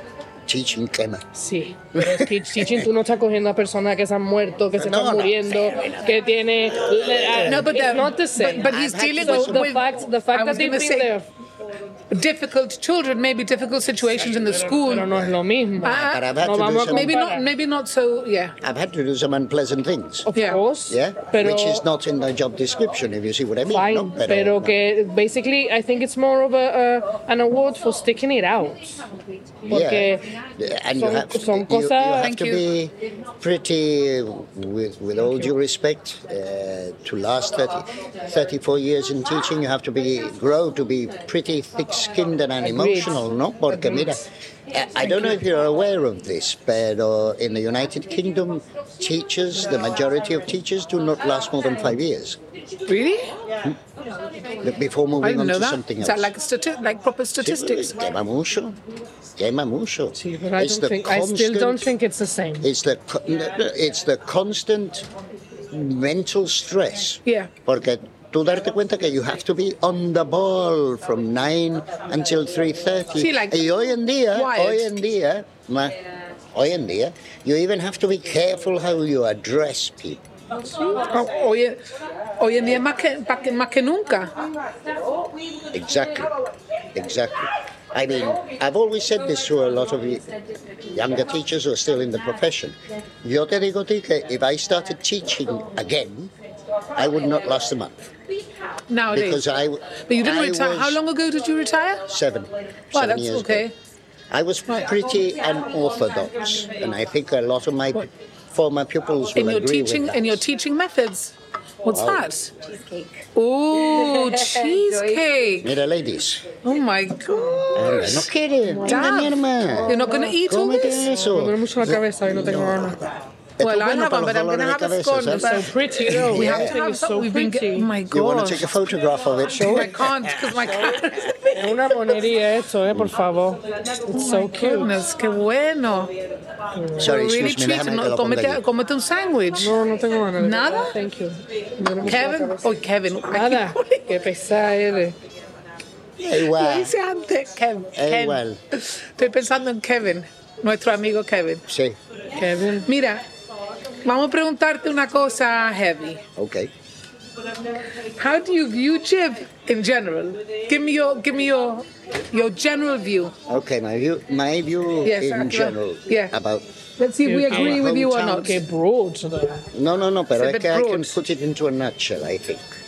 Teaching quema. Sí, pero es que teaching tú no estás cogiendo a personas que se han muerto, que se No, están no, muriendo, que tiene... No, but it's the- not the same. but- but he's I've had dealing people- with, so the with- fact, the I fact was that they've gonna been say, there, difficult children, maybe difficult situations in the school. pero no es lo mismo. Ah, But I've had No, to do vamos a some, maybe not. Comparar. Maybe not so. Yeah. I've had to do some unpleasant things. Of Yeah. course, Yeah, pero... which is not in the job description, if you see what I mean. Fine, no, pero, que basically I think it's more of a, uh, an award for sticking it out. Porque Yeah, and you son- have, son you- you, cosas- have Thank to you. be pretty, with, with all due respect, uh, to last 30, 34 years in teaching, you have to be grow to be pretty thick-skinned and unemotional, no? Porque mira, I- I don't know if you're aware of this, but uh, in the United Kingdom, teachers, the majority of teachers, do not last more than five years Really? before I moving didn't on know to that. something Is else. that like stati- like proper statistics? Quema mucho. Quema mucho. Sí, but I, It's don't the think, I still constant- don't think it's the same. It's the, co- no, no, it's the constant mental stress. Yeah. Porque tú darte cuenta que you have to be on the ball from 9 until 3.30. Sí, like, y hoy en día, wired. hoy en día, ma- hoy en día, you even have to be careful how you address people. Oh, hoy, hoy en día más que, más que- más que nunca. Exactly. Exactly. I mean, I've always said this to a lot of y- younger teachers who are still in the profession. Yo te digo a ti que if I started teaching again, I would not last a month Nowadays. because I. w- But you didn't I retire. How was long ago did you retire? Seven. Well, seven that's years okay. Ago. I was pretty unorthodox, and I think a lot of my p- former pupils will In your agree teaching, with that. in your teaching methods. What's that? Oh, cheesecake. Mira, ladies. Oh my god. Ahora, no quiere. Anda, mi Dad, hermana. You're not gonna eat all Cómete this? Me duele eso. mucho la cabeza y no tengo ganas. Esto Well, es I bueno have para one, los but I'm gonna dolores de have a cabeza, scone, ¿sabes? so pretty though. We have Everything to is so so We've been pretty. getting, my eh? You want god. to take a photograph of it? I can't because my cat. Es una monería esto, eh, por favor. It's so cute. Goodness, qué bueno. Sorry, really excuse me, treated. déjame que No, lo ponga cómete, aquí. cómete un sándwich. No, no tengo ganas. de Nada? verdad. Thank you. Me duele mucho la Kevin, cabeza. oh Kevin, I keep Nada. calling you. Qué pesada eres. Da igual. Lo hice antes, Kev- Da Ken. igual. Estoy pensando en Kevin, nuestro amigo Kevin. Sí, Kevin. Mira, vamos a preguntarte una cosa heavy. ok. How do you view Jib in general? Give me your, give me your, your general view. Okay, my view, my view Yes, in uh, general yeah. about... Let's see if we Our agree with you or hometown not. Qué broad. though. No, no, no, It's pero a es bit que I can broad. put it into a nutshell, I think.